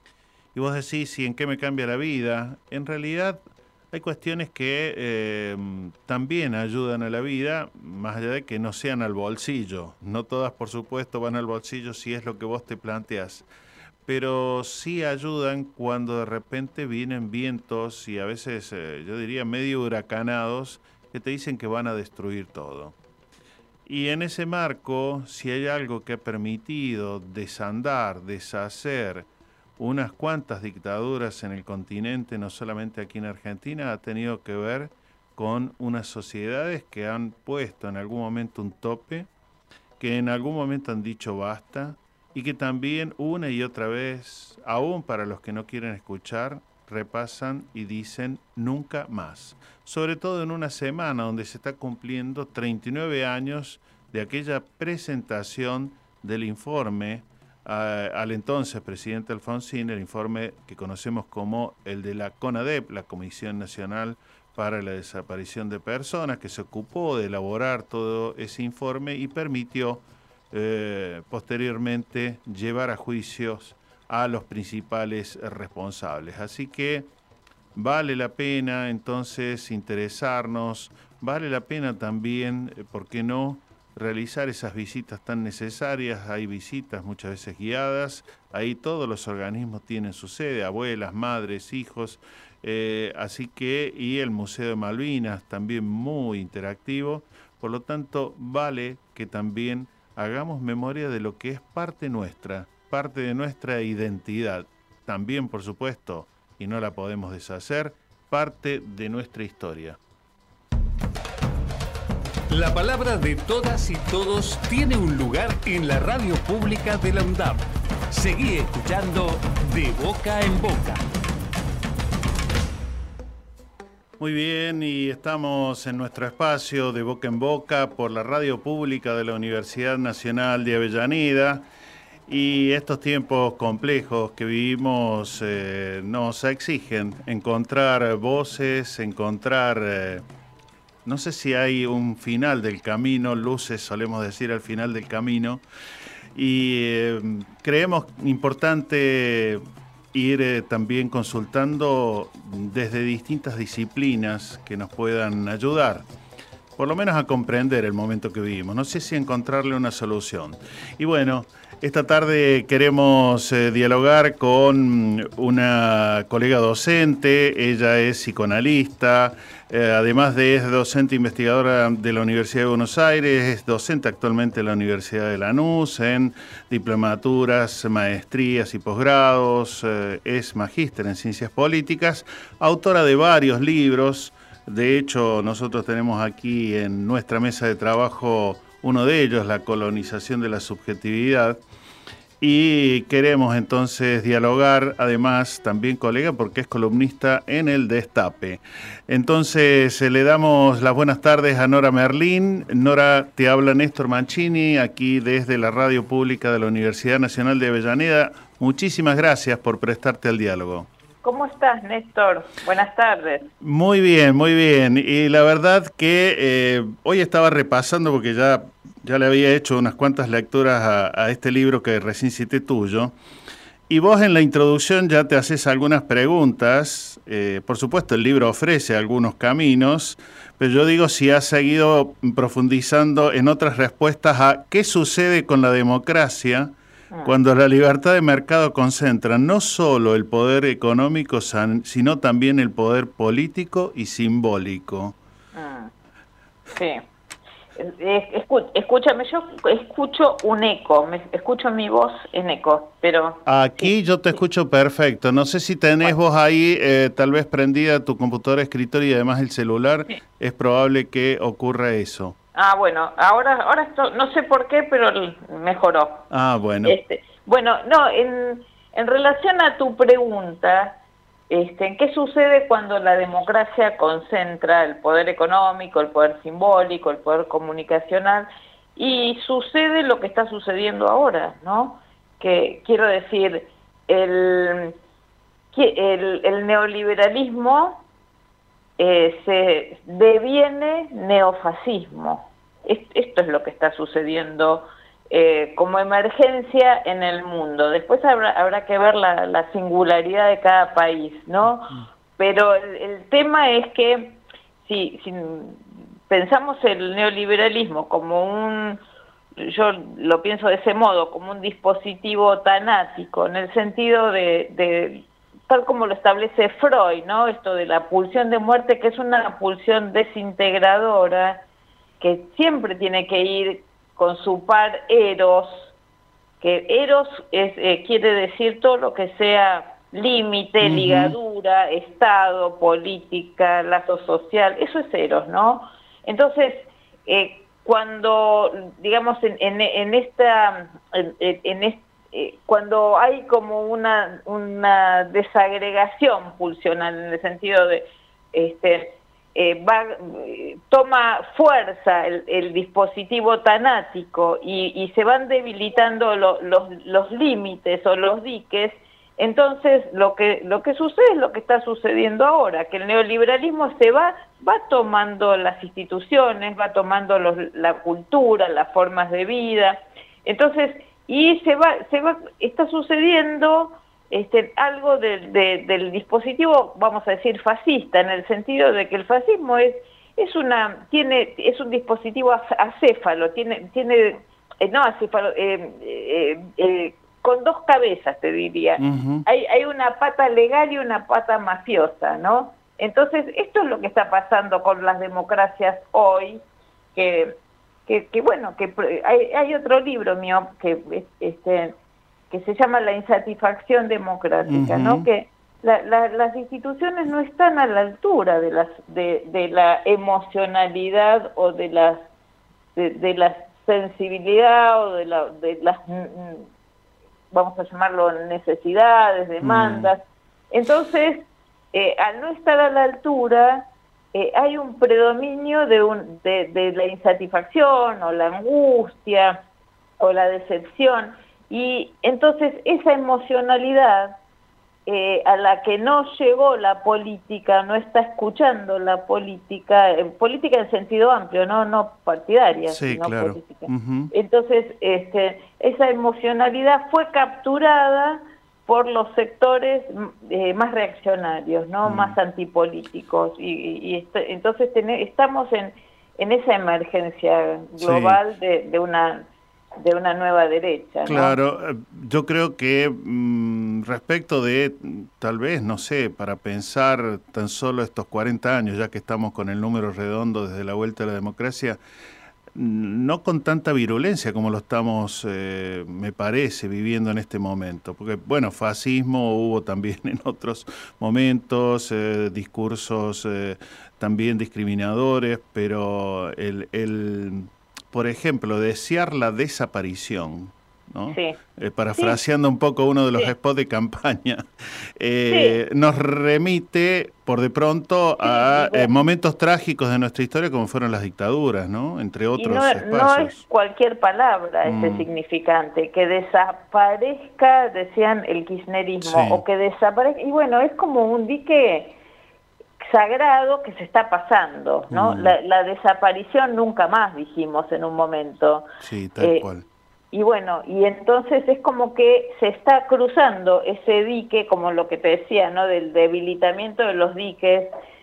Y vos decís, ¿y en qué me cambia la vida? En realidad hay cuestiones que eh, también ayudan a la vida, más allá de que no sean al bolsillo. No todas, por supuesto, van al bolsillo si es lo que vos te planteas. Pero sí ayudan cuando de repente vienen vientos y a veces, eh, yo diría, medio huracanados, que te dicen que van a destruir todo. Y en ese marco, si hay algo que ha permitido desandar, deshacer, unas cuantas dictaduras en el continente, no solamente aquí en Argentina, ha tenido que ver con unas sociedades que han puesto en algún momento un tope, que en algún momento han dicho basta y que también una y otra vez, aún para los que no quieren escuchar, repasan y dicen nunca más. Sobre todo en una semana donde se está cumpliendo 39 años de aquella presentación del informe al entonces presidente Alfonsín el informe que conocemos como el de la CONADEP, la Comisión Nacional para la Desaparición de Personas, que se ocupó de elaborar todo ese informe y permitió eh, posteriormente llevar a juicios a los principales responsables. Así que vale la pena entonces interesarnos, vale la pena también, eh, ¿por qué no?, realizar esas visitas tan necesarias. Hay visitas muchas veces guiadas, ahí todos los organismos tienen su sede, abuelas, madres, hijos, eh, así que, y el Museo de Malvinas también muy interactivo, por lo tanto vale que también hagamos memoria de lo que es parte nuestra, parte de nuestra identidad. También, por supuesto, y no la podemos deshacer, parte de nuestra historia. La palabra de todas y todos tiene un lugar en la radio pública de la UNDAP. Seguí escuchando De Boca en Boca. Muy bien, y estamos en nuestro espacio de Boca en Boca por la radio pública de la Universidad Nacional de Avellaneda. Y estos tiempos complejos que vivimos eh, nos exigen encontrar voces, encontrar, eh, no sé si hay un final del camino, luces solemos decir al final del camino, y eh, creemos importante ir eh, también consultando desde distintas disciplinas que nos puedan ayudar, por lo menos a comprender el momento que vivimos. No sé si encontrarle una solución. Y bueno, esta tarde queremos eh, dialogar con una colega docente, ella es psicoanalista, eh, además de es docente investigadora de la Universidad de Buenos Aires, es docente actualmente en la Universidad de Lanús en diplomaturas, maestrías y posgrados, eh, es magíster en ciencias políticas, autora de varios libros, de hecho nosotros tenemos aquí en nuestra mesa de trabajo uno de ellos, La colonización de la subjetividad, y queremos entonces dialogar, además, también colega, porque es columnista en el Destape. Entonces, eh, le damos las buenas tardes a Nora Merlín. Nora, te habla Néstor Mancini, aquí desde la radio pública de la Universidad Nacional de Avellaneda. Muchísimas gracias por prestarte al diálogo. ¿Cómo estás, Néstor? Buenas tardes. Muy bien, muy bien. Y la verdad que eh, hoy estaba repasando, porque ya ya le había hecho unas cuantas lecturas a, este libro que recién cité tuyo. Y vos en la introducción ya te haces algunas preguntas. Eh, por supuesto, el libro ofrece algunos caminos, pero yo digo si has seguido profundizando en otras respuestas a qué sucede con la democracia. Cuando la libertad de mercado concentra no solo el poder económico, sino también el poder político y simbólico. Ah. Sí. Escúchame, yo escucho un eco, me, escucho mi voz en eco, pero... Aquí yo te escucho perfecto. No sé si tenés vos ahí eh, tal vez prendida tu computadora escritorio y además el celular. Es probable que ocurra eso. Ah, bueno, ahora, ahora esto, no sé por qué, pero mejoró. Ah, bueno. Este, bueno, no, en, en relación a tu pregunta, este, ¿Qué sucede cuando la democracia concentra el poder económico, el poder simbólico, el poder comunicacional? Y sucede lo que está sucediendo ahora, ¿no? Que quiero decir, el, el, neoliberalismo eh, se deviene neofascismo. Esto es lo que está sucediendo eh, como emergencia en el mundo. Después habrá, habrá que ver la, singularidad de cada país, ¿no? Pero el, tema es que si, si, pensamos el neoliberalismo como un, yo lo pienso de ese modo, como un dispositivo tanático, en el sentido de, de tal como lo establece Freud, ¿no? Esto de la pulsión de muerte, que es una pulsión desintegradora, que siempre tiene que ir con su par eros, que eros es, eh, quiere decir todo lo que sea límite, ligadura, estado, política, lazo social, eso es eros, ¿no? Entonces, eh, cuando, digamos, en, en, esta, en, eh, cuando hay como una, una desagregación pulsional en el sentido de, este, eh, va, toma fuerza el, dispositivo tanático y, se van debilitando los, los límites o los diques, entonces lo que, lo que sucede es lo que está sucediendo ahora, que el neoliberalismo se va, va tomando las instituciones, va tomando la cultura, las formas de vida, entonces, y se va, se va, está sucediendo este, algo del dispositivo, vamos a decir, fascista, en el sentido de que el fascismo es, es, una, tiene, es un dispositivo acéfalo, tiene, tiene eh, no acéfalo, eh, eh, con dos cabezas, te diría. hay, hay una pata legal y una pata mafiosa, ¿no? Entonces, esto es lo que está pasando con las democracias hoy, que, que, que bueno, que hay, hay otro libro mío que este que se llama la insatisfacción democrática, ¿no? Que, las instituciones no están a la altura de, las, de, la emocionalidad o de las de, la sensibilidad o de, la, de las, mm, mm, vamos a llamarlo, necesidades, demandas. Mm. Entonces, eh, al no estar a la altura, eh, hay un predominio de, un, de, de, la insatisfacción o la angustia o la decepción. Y entonces esa emocionalidad eh, a la que no llegó la política, no está escuchando la política, política en sentido amplio, no no partidaria, sino política. Entonces, este, esa emocionalidad fue capturada por los sectores eh, más reaccionarios, no mm. más antipolíticos y, este, entonces estamos en, en esa emergencia global de, de una de una nueva derecha. Claro, eh, yo creo que mm, respecto de, tal vez, no sé, para pensar tan solo estos 40 años, ya que estamos con el número redondo desde la vuelta a la democracia, no con tanta virulencia como lo estamos, eh, me parece, viviendo en este momento. Porque, bueno, fascismo hubo también en otros momentos, eh, discursos también discriminadores, pero el, el por ejemplo, desear la desaparición, ¿no? Sí. Eh, parafraseando un poco uno de los spots de campaña, eh, nos remite por de pronto a eh, momentos trágicos de nuestra historia como fueron las dictaduras, ¿no? Entre otros no, espacios. No es cualquier palabra ese mm. significante, que desaparezca, decían el kirchnerismo, o que desaparezca, y bueno, es como un dique sagrado que se está pasando, ¿no? Mm. La, desaparición nunca más, dijimos en un momento. Sí, tal cual. Y bueno, y entonces es como que se está cruzando ese dique, como lo que te decía, ¿no? Del debilitamiento de los diques